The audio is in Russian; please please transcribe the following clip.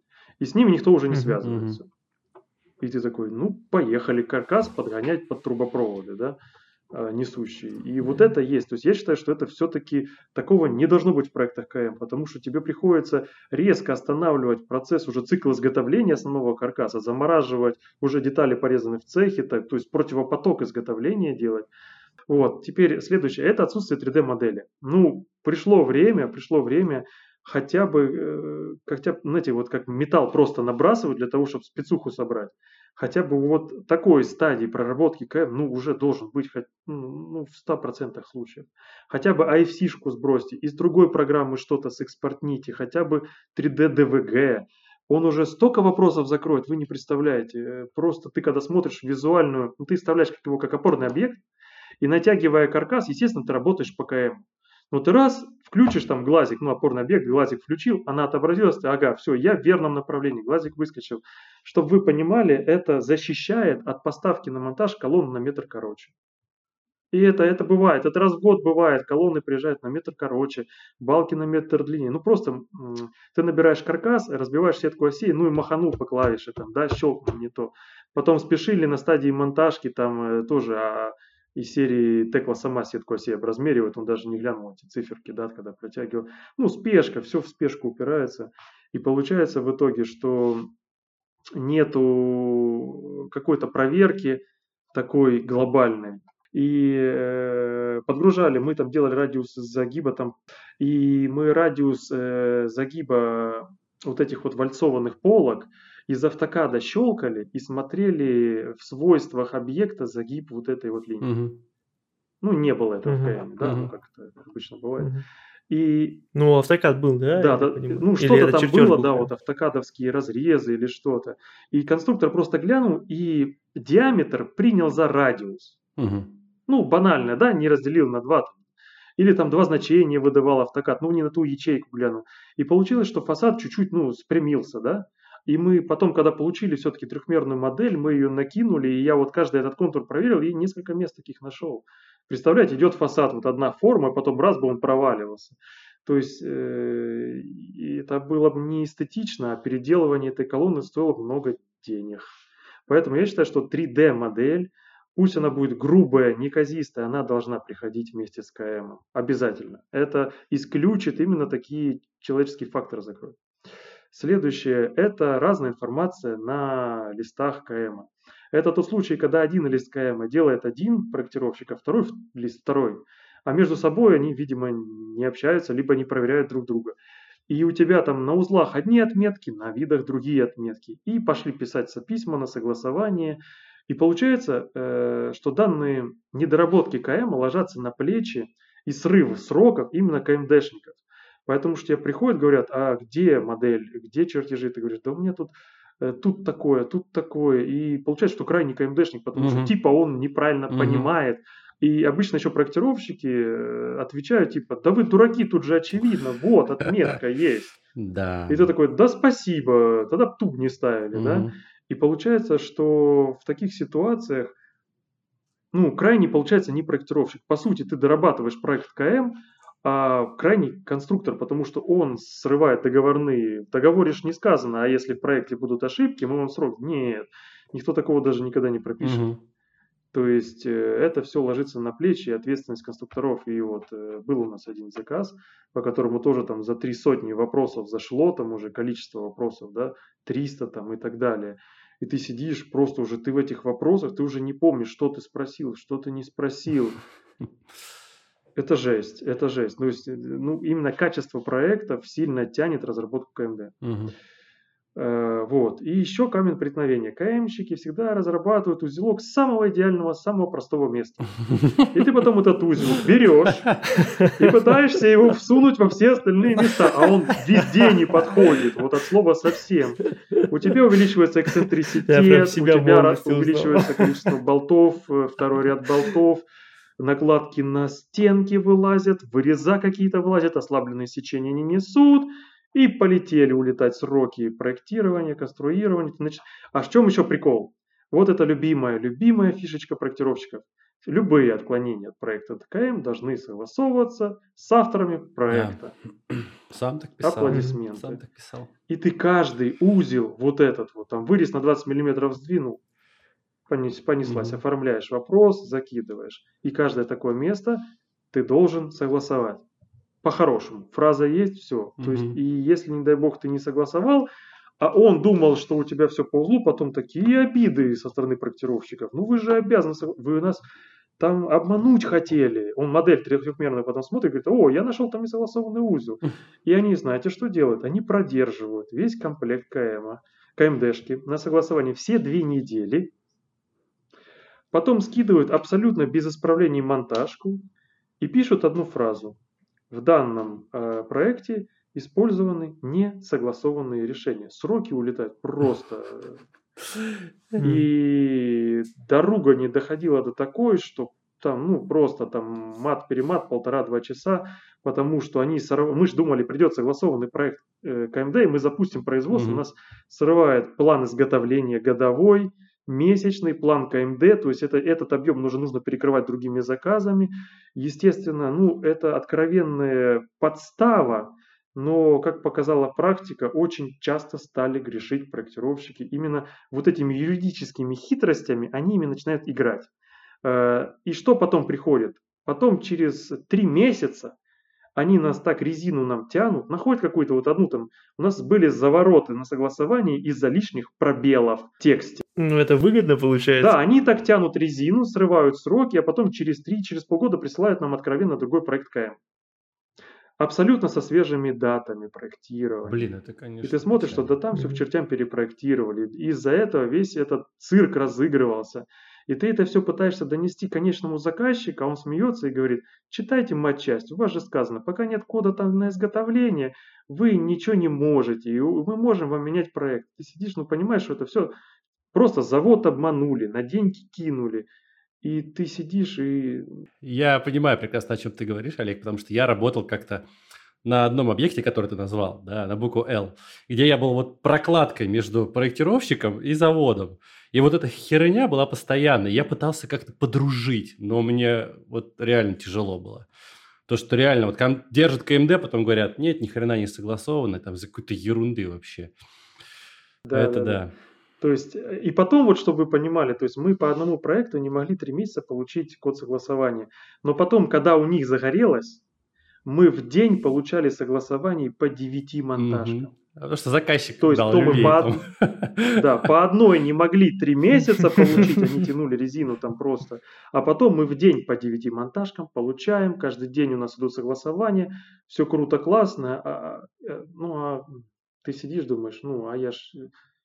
И с ними никто уже не связывается. И ты такой, ну, поехали каркас подгонять под трубопроводы, да. Э, несущий. И вот это есть. То есть я считаю, что это все-таки такого не должно быть в проектах КМ, потому что тебе приходится резко останавливать процесс уже цикл изготовления основного каркаса, замораживать уже детали порезанные в цехе, так, то есть противопоток изготовления делать. Вот, теперь следующее, это отсутствие 3D-модели. Ну, пришло время, пришло время хотя бы, э, хотя, знаете, вот как металл просто набрасывать для того, чтобы спецуху собрать хотя бы вот такой стадии проработки КМ, ну, уже должен быть хоть, ну, в 100% случаев. Хотя бы AFC-шку сбросьте, из другой программы что-то сэкспортните, хотя бы 3D DVG. Он уже столько вопросов закроет, вы не представляете. Просто ты, когда смотришь визуальную, ну, ты вставляешь его как опорный объект, и натягивая каркас, естественно, ты работаешь по КМ. Но ты раз включишь там глазик, ну, опорный объект, глазик включил, она отобразилась, ага, все, я в верном направлении, глазик выскочил. Чтобы вы понимали, это защищает от поставки на монтаж колонну на метр короче. И это, это бывает, это раз в год бывает, колонны приезжают на метр короче, балки на метр длиннее. Ну просто ты набираешь каркас, разбиваешь сетку осей, ну и маханул по клавише, там, да, щелкнул не то. Потом спешили на стадии монтажки, там э, тоже а, из серии Текла сама сетку оси образмеривает, он даже не глянул эти циферки, да, когда протягивал. Ну, спешка, все в спешку упирается. И получается в итоге, что нету какой-то проверки такой глобальной. И э, подгружали, мы там делали радиус загиба там, и мы радиус э, загиба вот этих вот вальцованных полок, из автокада щелкали и смотрели в свойствах объекта загиб вот этой вот линии. Угу. Ну, не было этого угу. в КМ, да, угу. ну, как это обычно бывает. Угу. И... Ну, автокад был, да? Да, да ну что-то там было, был, да, вот автокадовские разрезы или что-то. И конструктор просто глянул и диаметр принял за радиус. Угу. Ну, банально, да, не разделил на два. Или там два значения выдавал автокад, ну, не на ту ячейку глянул. И получилось, что фасад чуть-чуть, ну, спрямился, да. И мы потом, когда получили все-таки трехмерную модель, мы ее накинули, и я вот каждый этот контур проверил, и несколько мест таких нашел. Представляете, идет фасад, вот одна форма, а потом раз бы он проваливался. То есть э, это было бы не эстетично, а переделывание этой колонны стоило много денег. Поэтому я считаю, что 3D модель, пусть она будет грубая, неказистая, она должна приходить вместе с КМ. Обязательно. Это исключит именно такие человеческие факторы закроет. Следующее – это разная информация на листах КМ. Это тот случай, когда один лист КМ делает один проектировщик, а второй лист второй. А между собой они, видимо, не общаются, либо не проверяют друг друга. И у тебя там на узлах одни отметки, на видах другие отметки. И пошли писаться письма на согласование. И получается, э, что данные недоработки КМ ложатся на плечи и срыв сроков именно КМДшников. Поэтому что тебе приходят, говорят, а где модель, где чертежи? Ты говоришь, да у меня тут э, тут такое, тут такое. И получается, что крайний КМДшник, потому uh-huh. что типа он неправильно uh-huh. понимает. И обычно еще проектировщики э, отвечают типа, да вы дураки, тут же очевидно, вот отметка есть. Да. И ты такой, да спасибо, тогда туб не ставили, да. И получается, что в таких ситуациях, ну, крайний получается не проектировщик. По сути, ты дорабатываешь проект КМ, а крайний конструктор, потому что он срывает договорные. В договоре же не сказано, а если в проекте будут ошибки, мы вам срок. Нет, никто такого даже никогда не пропишет. Угу. То есть э, это все ложится на плечи и ответственность конструкторов. И вот э, был у нас один заказ, по которому тоже там за три сотни вопросов зашло, там уже количество вопросов, да, 300 там и так далее. И ты сидишь, просто уже ты в этих вопросах, ты уже не помнишь, что ты спросил, что ты не спросил. Это жесть, это жесть. То есть, э, ну, именно качество проектов сильно тянет разработку КМД. Угу. Э, вот. И еще камень преткновения. КМщики всегда разрабатывают узелок самого идеального, самого простого места. И ты потом этот узел берешь и пытаешься его всунуть во все остальные места, а он везде не подходит, вот от слова совсем. У тебя увеличивается эксцентриситет, у тебя увеличивается количество болтов, э, второй ряд болтов, накладки на стенки вылазят, выреза какие-то вылазят, ослабленные сечения не несут, и полетели улетать сроки проектирования, конструирования. Значит, а в чем еще прикол? Вот это любимая, любимая фишечка проектировщиков. Любые отклонения от проекта ТКМ должны согласовываться с авторами проекта. Да. Сам так писал. Аплодисменты. Сам так писал. И ты каждый узел, вот этот вот, там вырез на 20 миллиметров сдвинул, понес, понеслась, угу. оформляешь вопрос, закидываешь. И каждое такое место ты должен согласовать. По-хорошему. Фраза есть, все. Угу. То есть, и если, не дай бог, ты не согласовал, а он думал, что у тебя все по узлу, потом такие обиды со стороны проектировщиков. Ну вы же обязаны, вы у нас там обмануть хотели. Он модель трехмерную потом смотрит и говорит, о, я нашел там несогласованный узел. И они, знаете, что делают? Они продерживают весь комплект КМ, КМДшки на согласование все две недели. Потом скидывают абсолютно без исправлений монтажку и пишут одну фразу. В данном э, проекте использованы несогласованные решения. Сроки улетают просто. И дорога не доходила до такой, что там, ну, просто там мат-перемат полтора-два часа, потому что они сорв... мы же думали, придет согласованный проект э, КМД, и мы запустим производство, mm-hmm. у нас срывает план изготовления годовой, месячный план КМД, то есть это, этот объем нужно, нужно перекрывать другими заказами. Естественно, ну, это откровенная подстава, но, как показала практика, очень часто стали грешить проектировщики. Именно вот этими юридическими хитростями они ими начинают играть. Э, и что потом приходит? Потом через три месяца они нас так резину нам тянут, находят какую-то вот одну там, у нас были завороты на согласовании из-за лишних пробелов в тексте. Ну, это выгодно получается. Да, они так тянут резину, срывают сроки, а потом через три, через полгода присылают нам откровенно другой проект КМ. Абсолютно со свежими датами проектирования. Блин, это, конечно. И ты смотришь, что да там все к чертям перепроектировали. И из-за этого весь этот цирк разыгрывался. И ты это все пытаешься донести конечному заказчику, а он смеется и говорит, читайте матчасть, у вас же сказано, пока нет кода там на изготовление, вы ничего не можете, и мы можем вам менять проект. Ты сидишь, ну понимаешь, что это все просто завод обманули, на деньги кинули. И ты сидишь и... Я понимаю прекрасно, о чем ты говоришь, Олег, потому что я работал как-то на одном объекте, который ты назвал, да, на букву «Л», где я был вот прокладкой между проектировщиком и заводом. И вот эта херня была постоянной. Я пытался как-то подружить, но мне вот реально тяжело было. То, что реально вот держат КМД, потом говорят, нет, ни хрена не согласовано, там за какой-то ерунды вообще. Да, Это да. да. да. То есть, э, и потом, вот чтобы вы понимали, то есть мы по одному проекту не могли три месяца получить код согласования. Но потом, когда у них загорелось, мы в день получали согласование по девяти монтажкам. Угу. Потому что заказчик То есть, то мы по, да, по одной не могли три месяца получить, они тянули резину там просто. А потом мы в день по девяти монтажкам получаем, каждый день у нас идут согласования, все круто, классно. А, а э, ну, а ты сидишь, думаешь, ну, а я ж